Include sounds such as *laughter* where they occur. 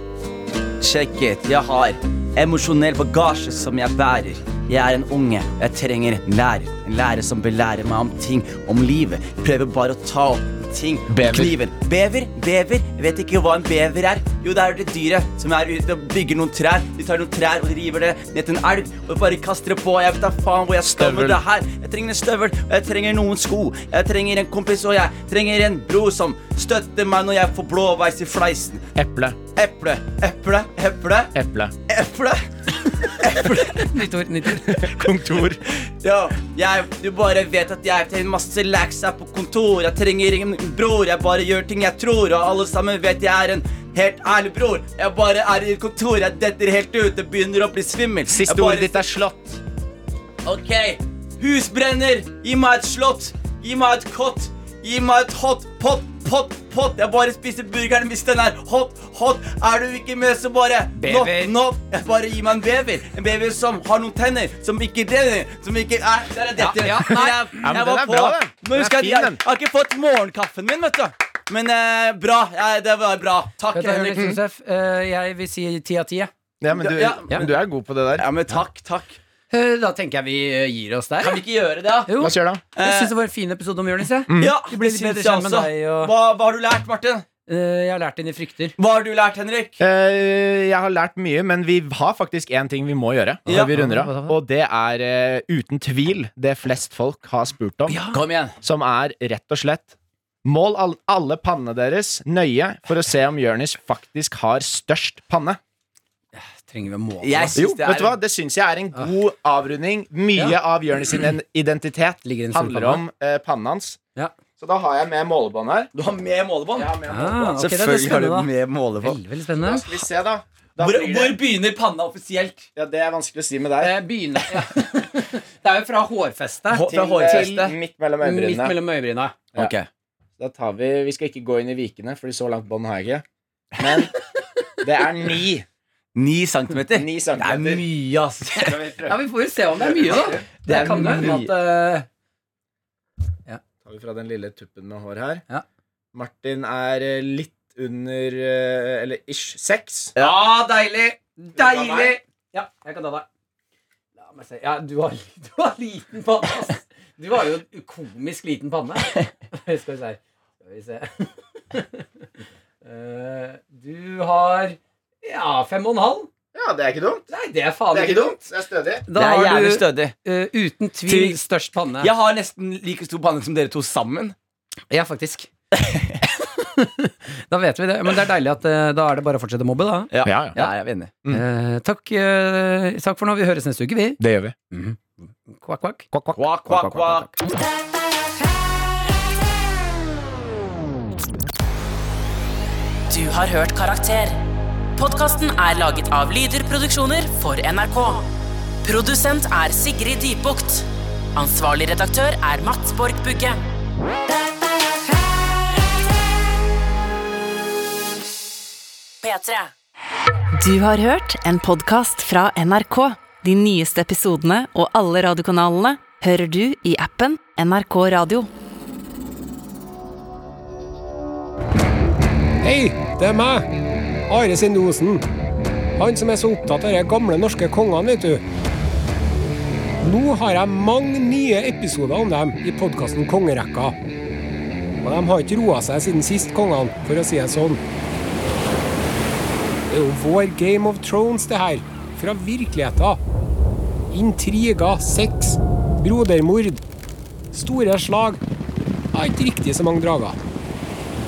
Check it. Jeg har emosjonell bagasje som jeg bærer. Jeg er en unge. Jeg trenger en lærer. En lærer som belærer meg om ting, om livet. Prøver bare å ta opp ting. Bever. Kniven. Bever, bever. Jeg vet ikke hva en bever er. Jo, det er det dyret som er ute og bygger noen trær. De tar noen trær og river det ned til en elv og bare kaster det på. Jeg vet da faen hvor jeg skal med Støvel. det her. Jeg trenger en støvel, og jeg trenger noen sko. Jeg trenger en kompis, og jeg trenger en bror som støtter meg når jeg får blåveis i fleisen. Eple. Eple, eple, eple. Eple. Eple. Nytt ord, nytt ord. Kontor. Yo, jeg, du bare vet at jeg trenger masse lax her på kontor. Jeg trenger ingen bror, jeg bare gjør ting jeg tror. Og alle sammen vet jeg er en Helt ærlig, bror. Jeg bare er i et kontor. Jeg detter helt ut. Det begynner å bli svimmel. Siste Jeg bare- ordet ditt er slått. Ok, husbrenner, gi meg et slott, gi meg et kott, gi meg et hot pot, pot, pot. Jeg bare spiser burgeren hvis den er hot, hot. Er du ikke med, så bare Bever. Nå, nå. Jeg bare gi meg en bever. En bever som har noen tenner, som ikke renner, som ikke er Der er dette. Ja, ja, nei. Jeg, men jeg den var er på. bra, den. Nå Den er husker jeg at fin, jeg, den. jeg har ikke fått morgenkaffen min, vet du. Men eh, bra. Ja, det var bra. Takk, Vet du, Henrik Henrik. Josef, eh, jeg vil si ti av ti. jeg. Ja, men du, Ja, ja. men du er god på det der. Ja, men takk, takk. Eh, Da tenker jeg vi eh, gir oss der. Kan vi ikke gjøre det, da? Jo, La oss jeg gjøre det. syns det var en fin episode om Jonis. jeg. Ja, Vi ble litt syns bedre jeg kjent med også. deg, og- Hva, hva har du lært, Martin? Eh, Jeg har lært dine frykter. Hva har du lært, Henrik? Eh, jeg har lært mye, men vi har faktisk én ting vi må gjøre. Ja. Når vi runder av Hva da? Og det er eh, uten tvil det flest folk har spurt om, Kom igjen. som er rett og slett Mål all, alle pannene deres nøye for å se om Jonis faktisk har størst panne. Trenger vi å måle? Jeg da? syns Jo, det er vet du hva? Det syns jeg er en god avrunding. Mye av Jonis sin en- identitet Ligger i en stor handler om panne. eh, pannen hans. Ja. Så da har jeg med målebånd her. Du har med målebånd? Ah, ok, det er Selvfølgelig har du spennende, da. med målebånd. Veldig, veldig Da spennende. skal vi se, da. da Hvor, blir det- hvor begynner panna offisielt? ja, det er vanskelig å si med deg. Eh, Begynne *laughs* ja. Det er jo fra hårfestet Hå- til eh, fra hårfestet. Til eh, midt mellom midt øyebrynene. mellom øyebryna. Ja. Ok. Da tar vi Vi skal ikke gå inn i vikene, Fordi så langt bånd har jeg ikke. Men det er ni. Ni centimeter. Ni Det er centimeter. mye, ass. Skal vi prøve? Ja, Vi får jo se om det er mye, da. Det er kan jo hende mye. at eh, Tar vi fra den lille tuppen med hår her. Ja. Martin er eh, litt under eh, Eller ish seks. Ja, deilig. Deilig. Ja, jeg kan ta deg. La meg se. Ja, du har, *laughs* du har liten panne, ass. Du har jo en komisk liten *laughs* panne. Skal vi se her. Skal vi se. *laughs* Eh, du har ja, fem og en halv. Ja, det er ikke dumt. Nei, det er faen Det er ikke ikke dumt. dumt. Det er stødig. Da det er har jævlig du stødig. eh, uten tvil Til- størst panne. Jeg har nesten like stor panne som dere to sammen. Ja, faktisk. da vet vi det. Men det er deilig at eh, da er det bare å fortsette å mobbe, da. Ja, ja. Ja, jeg er enig. Eh, takk, eh, takk for nå. Vi høres neste uke, vi. Det gjør vi. Kvakk, kvakk. Kvakk, kvakk, kvakk. Du har hørt Karakter. Podkasten er laget av Lyder Produksjoner for NRK. Produsent er Sigrid Dybukt. Ansvarlig redaktør er Mats Borg Bugge. P3. Du har hørt en podkast fra NRK. De nyeste episodene og alle radiokanalene hører du i appen NRK Radio. Hei, det er meg. Are Sinde Osen. Han som er så opptatt av de gamle norske kongene, vet du. Nå har jeg mange nye episoder om dem i podkasten Kongerekka. Og de har ikke roa seg siden sist, kongene, for å si det sånn. Det er jo vår Game of Thrones, det her. Fra virkeligheten. Intriger, sex, brodermord. Store slag. Ja, ikke riktig så mange drager.